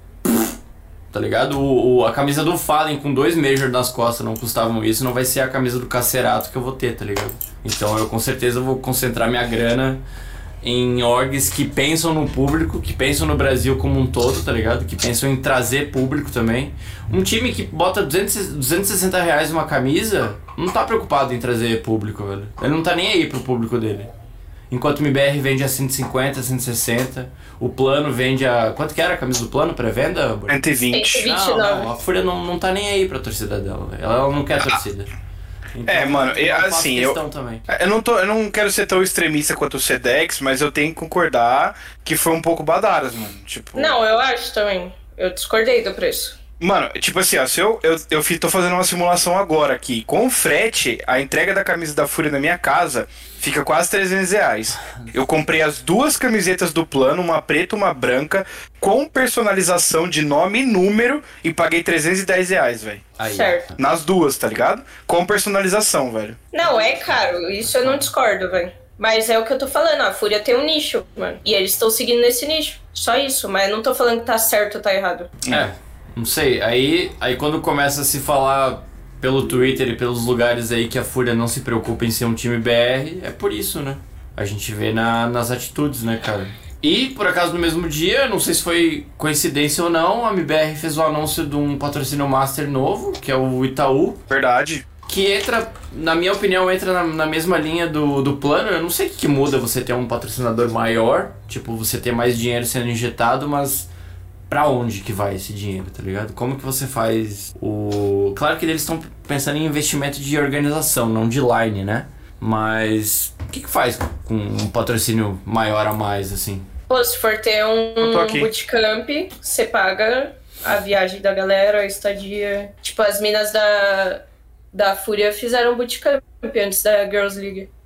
Tá ligado? O, o- a camisa do Fallen com dois Major nas costas não custavam isso, não vai ser a camisa do Cacerato que eu vou ter, tá ligado? Então eu com certeza vou concentrar minha grana em orgs que pensam no público, que pensam no Brasil como um todo, tá ligado? Que pensam em trazer público também. Um time que bota 200, 260 reais numa camisa não tá preocupado em trazer público, velho. Ele não tá nem aí pro público dele. Enquanto o MBR vende a 150, 160, o plano vende a. Quanto que era a camisa do plano? Pré-venda? Boris? 120. 29. Não, não, a Fúria não, não tá nem aí pra torcida dela. velho. Ela não quer torcida. Então, É, mano, é eu faço assim, questão também. Eu não, tô, eu não quero ser tão extremista quanto o Sedex, mas eu tenho que concordar que foi um pouco badaras, mano. Tipo, Não, eu acho também. Eu discordei do preço. Mano, tipo assim, ó, se eu, eu, eu fi- tô fazendo uma simulação agora aqui. Com frete, a entrega da camisa da Fúria na minha casa fica quase 300 reais. Eu comprei as duas camisetas do plano, uma preta e uma branca, com personalização de nome e número, e paguei 310 reais, velho. Aí. Certo. Nas duas, tá ligado? Com personalização, velho. Não, é caro. Isso eu não discordo, velho. Mas é o que eu tô falando, a Fúria tem um nicho, mano. E eles estão seguindo nesse nicho. Só isso, mas eu não tô falando que tá certo ou tá errado. É, não sei. Aí, aí quando começa a se falar pelo Twitter e pelos lugares aí que a Fúria não se preocupa em ser um time BR, é por isso, né? A gente vê na- nas atitudes, né, cara? E, por acaso, no mesmo dia, não sei se foi coincidência ou não, a MBR fez o anúncio de um patrocínio master novo, que é o Itaú, Verdade. que entra, na minha opinião, entra na, na mesma linha do, do plano. Eu não sei o que, que muda você ter um patrocinador maior, tipo, você ter mais dinheiro sendo injetado, mas pra onde que vai esse dinheiro, tá ligado? Como que você faz o. Claro que eles estão pensando em investimento de organização, não de line, né? Mas o que, que faz com um patrocínio maior a mais, assim? Pô, se for ter Eu tô um aqui. bootcamp, você paga a viagem da galera, a estadia. Tipo, as minas da, da Fúria fizeram um bootcamp antes da Girls League.